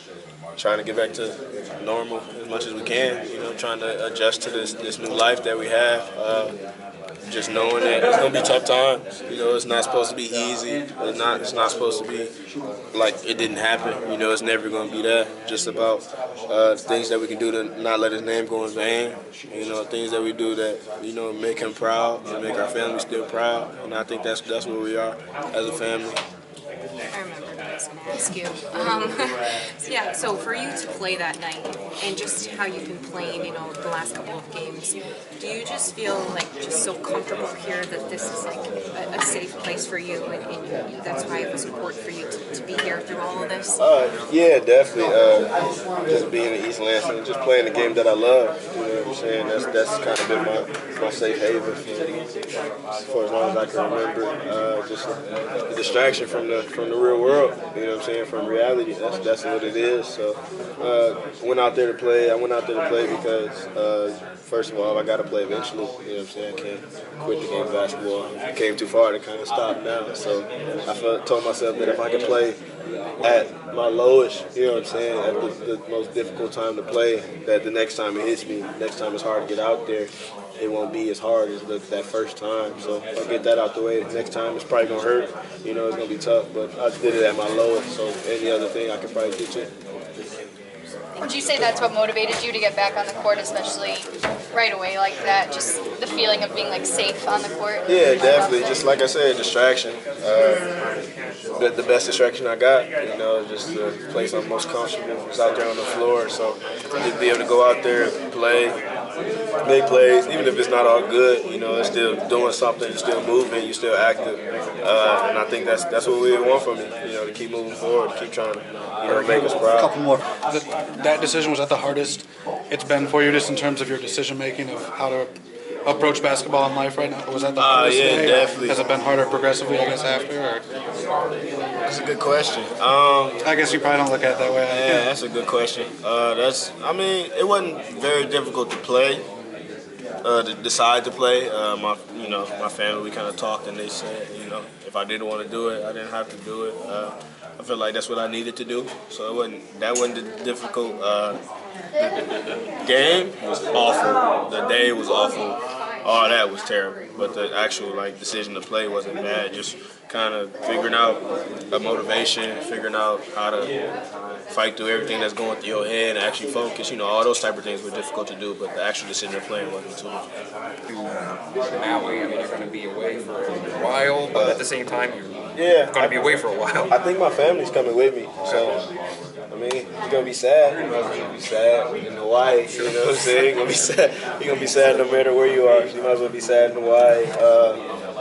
trying to get back to normal as much as we can. You know, trying to adjust to this this new life that we have. Uh, just knowing that it's gonna be tough times. You know, it's not supposed to be easy. It's not. It's not supposed to be like it didn't happen. You know, it's never gonna be that. Just about uh, things that we can do to not let his name go in vain. You know, things that we do that you know make him proud and make our family still proud. And I think that's that's where we are as a family. I remember what I was going to ask you. Um, so yeah, so for you to play that night and just how you've been playing, you know, the last couple of games, do you just feel like just so comfortable here that this is like a, a safe place for you and, and you, that's why it was important for you to, to be here through all of this? Uh, yeah, definitely. Uh, just being in East Lansing and just playing the game that I love. You know what I'm saying? That's that's kind of been my, my safe haven for, for as long as I can remember. Uh, just the distraction from the from the real world. You know what I'm saying? From reality. That's that's what it is. So uh, went out there to play. I went out there to play because uh, first of all I got to play eventually. You know what I'm saying? I can't quit the game of basketball. It came too far to kind of stop now. So I felt, told myself that if I could play at my lowest, you know what I'm saying, at the, the most difficult time to play, that the next time it hits me, next time it's hard to get out there, it won't be as hard as the, that first time. So if I get that out the way, next time it's probably gonna hurt. You know, it's gonna be tough. But I did it at my lowest, so any other thing I could probably teach it. Would you say that's what motivated you to get back on the court, especially right away like that? Just the feeling of being like safe on the court. Yeah, definitely. Just like I said, distraction. Uh, the, the best distraction I got, you know, just the place I'm most comfortable is out there on the floor. So to be able to go out there, and play, make plays, even if it's not all good, you know, it's still doing something, you're still moving, you're still active. Uh, and I think that's that's what we want from you. you know, to keep moving forward, to keep trying to, you know, make us proud. couple more. That, that decision was that the hardest it's been for you, just in terms of your decision making of how to approach basketball in life right now. Was that the Uh, hardest? yeah, day, definitely. Has it been harder progressively, I guess, after? Or That's a good question. Um, I guess you probably don't look at it that way. Yeah, that's a good question. Uh, that's, I mean, it wasn't very difficult to play, uh, to decide to play. Uh, my, you know, my family, we kind of talked and they said, you know, if I didn't want to do it, I didn't have to do it. Uh, I feel like that's what I needed to do. So it wasn't, that wasn't the difficult. Uh, the, the game was awful. The day was awful. All that was terrible. But the actual like decision to play wasn't bad. Just kind of figuring out a motivation, figuring out how to fight through everything that's going through your head and actually focus. You know, all those type of things were difficult to do, but the actual decision of playing wasn't too much. Maui. I mean, you're going to be away for a while, but at the same time, you're Yeah, going to be away for a while. I think my family's coming with me, so I mean, you're gonna be sad. You're gonna be sad in Hawaii. You know what I'm saying? You're gonna be sad. You're gonna be sad no matter where you are. So you might as well be sad in Hawaii. Uh,